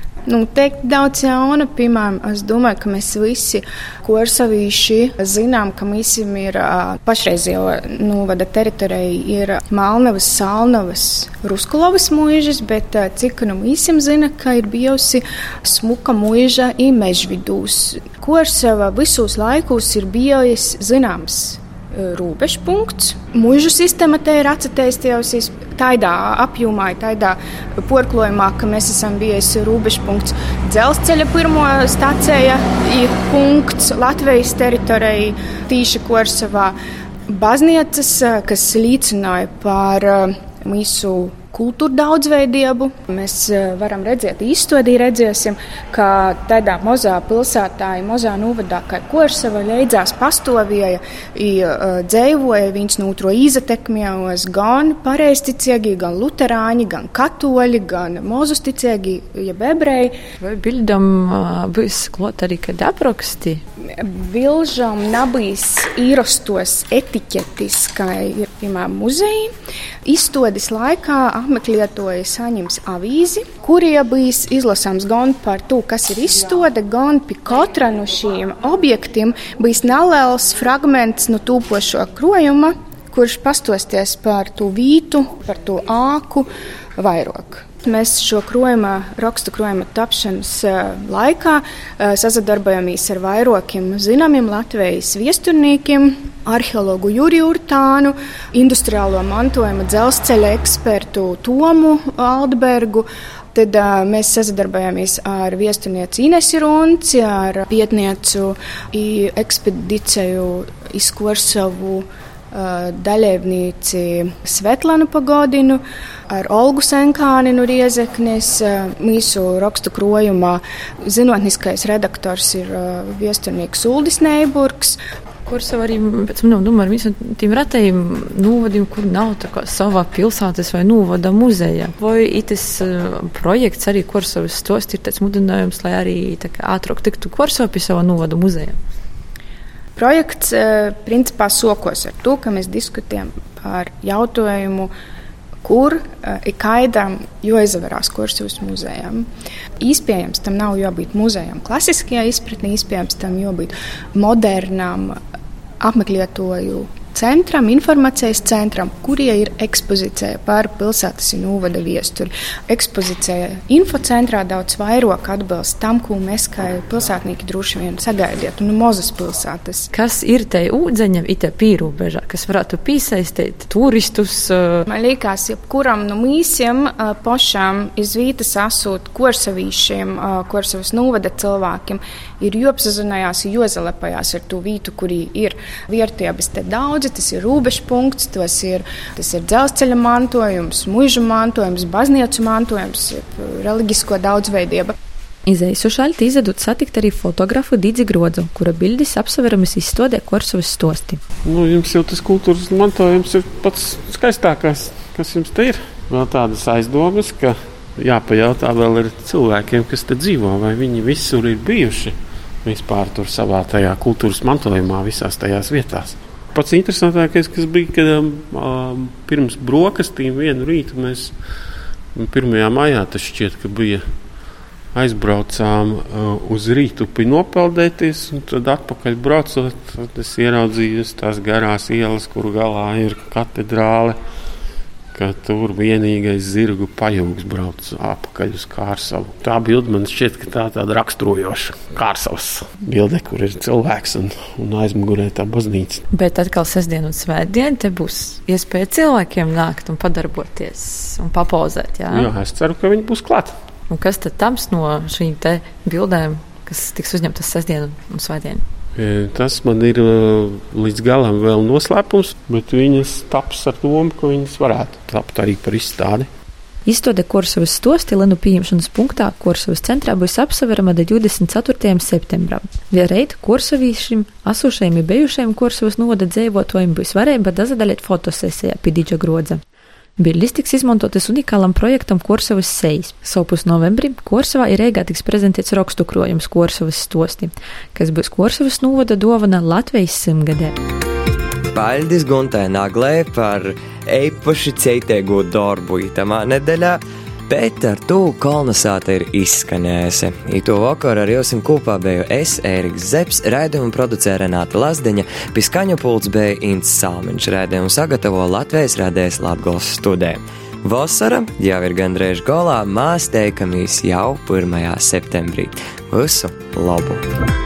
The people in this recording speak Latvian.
Nu, teikt daudz jauna, piemēram, es domāju, ka mēs visi korsavīši zinām, ka mīsim ir pašreizējo novada teritorijā ir Malnavas, Salnavas, Ruskulovas mūžas, bet cik nu mīsim zina, ka ir bijusi smuka mūža īmežvidūs. Korsava visos laikos ir bijis zināms robežpunkts. Mūžu sistēma te ir atcerējusies tādā apjomā, tādā porklojumā, ka mēs esam bijusi robežpunkts. Dzelzceļa pirmo stācija ir punkts Latvijas teritorijai tīši Korsavā. Baznīcas, kas liecināja par mūsu kultūra daudzveidību. Mēs eh, varam redzēt, īstenībā redzēsim, ka tādā mazā pilsētā, mazā novadā, kā Korsava leidzās pastāvēja, eh, dzīvoja viņas no otro izatekmējos gan pareizticīgi, gan luterāņi, gan katoļi, gan mozusticīgi, jeb ebreji. Vai bildam būs klāt arī kad apraksti? Vilžam nabīs īrastos etiķetis, kā ir, piemēram, muzeji. Izstādes laikā apmeklētoji saņems avīzi, kurie bijis izlasāms gan par to, kas ir izstāde, gan pie katra no šiem objektiem bijis neliels fragments no tūpošo krojuma, kurš pastosties par to vītu, par to āku vairāk. Mēs šo krojuma, rakstu krojuma tapšanas laikā sadarbojamies ar vairākiem zināmiem Latvijas viesturniekiem, arheologu Juriju Urtānu, industriālo mantojuma dzelzceļa ekspertu Tomu Aldbergu. Tad uh, mēs sadarbojamies ar viesturnieci Inesu Runci, ar pietniecu ekspedīciju izkorsavu daļēvnīci Svetlanu Pagodinu, ar Olgu Senkāni no Riezeknes. Mīsu rakstu krojumā zinātniskais redaktors ir viesturnieks Uldis Neiburgs. Kur savu arī pēc manām domām, visam tiem ratējiem novadiem, kur nav savā pilsētas vai novada muzejā. Vai itis projekts arī Korsavas stost ir tāds mudinājums, lai arī ātrāk tiktu Korsava pie sava novada muzeja? Projekts principā sokos ar to, ka mēs diskutējam par jautājumu, kur ir kaidām jāizvērās kursūs muzejām. Iespējams, tam nav jābūt muzejam klasiskajā izpratnē, iespējams, tam jābūt modernām apmeklētoju centram, informācijas centram, kurie ir ekspozīcija par pilsētas un ūvada viesturi. Ekspozīcija infocentrā daudz vairāk atbilst tam, ko mēs kā pilsētnieki droši vien sagaidītu no mazas pilsētas. Kas ir te ūdeņa, ite pīrūbežā, kas varētu piesaistīt turistus? Man liekas, jebkuram no mīsiem pašām izvītas asūt korsavīšiem, korsavas nūvada cilvēkiem ir jāapzinājās, jāzalepājās ar to vietu, kurī ir vērtības te daudzi. Tas ir robežpunkts, tas ir, tas ir dzelzceļa mantojums, mūža mantojums, baznīcu mantojums, reliģisko daudzveidību. Izējuši šādi izdevot satikt arī fotografu Dīdzi Grodzu, kura bildes apsveramas izstādē Korsovas stosti. Nu, jums jau tas kultūras mantojums ir pats skaistākais, kas jums te ir. Vēl tādas aizdomas, ka jāpajautā vēl ir cilvēkiem, kas te dzīvo, vai viņi visur ir bijuši vispār tur savā tajā kultūras mantojumā, visās tajās vietās. Pats interesantākais, kas bija, kad um, pirms brokastīm vienu rītu mēs 1. maijā tas šķiet, ka bija aizbraucām uh, uz rītupi nopeldēties, un tad atpakaļ braucot, tad es ieraudzīju tās garās ielas, kur galā ir katedrāle ka tur vienīgais zirgu pajūgs brauc apakaļ uz Kārsavu. Tā bilde man šķiet, ka tā tāda raksturojoša Kārsavas bilde, kur ir cilvēks un, un aizmugurē tā baznīca. Bet atkal sestdien un svētdien te būs iespēja cilvēkiem nākt un padarboties un papauzēt. Jā, jā es ceru, ka viņi būs klāt. Un kas tad tams no šīm te bildēm, kas tiks uzņemtas sestdien un svētdien? E, Tas man ir e, līdz galam vēl noslēpums, bet viņas taps ar domu, ka viņas varētu tapt arī par izstādi. Izstāde Korsavas stosti Lenu pieņemšanas punktā Korsavas centrā būs apseverama 24. septembram. Vienreiz korsavīšiem, esošajiem un bijušajiem Korsavas novada dzīvotājiem būs varēja dazadaļot fotosesijā pie Dīdža Grodza. Bildes tiks izmantotas unikālam projektam Korsavas sejas. Savpus novembrī Korsavā ir Rīgā tiks prezentēts rakstu krojums Korsavas stosti, kas būs Korsavas novada dāvana Latvijas simtgadē. Paldies Guntai Naglē par īpaši ceitīgo darbu itamā nedēļā, bet ar to kolonizāta ir izskanējusi. Īto vakaru ar jums kopā biju es, Ēriks Zepsi, raidījumu producēja Renāta Lazdiņa, piskaņu pults bija Ints Salmiņš, raidījumu sagatavo Latvijas rādēs Latgals studē. Vasara jau ir gandrīz galā, mēs teikamies jau 1. septembrī. Visu labu!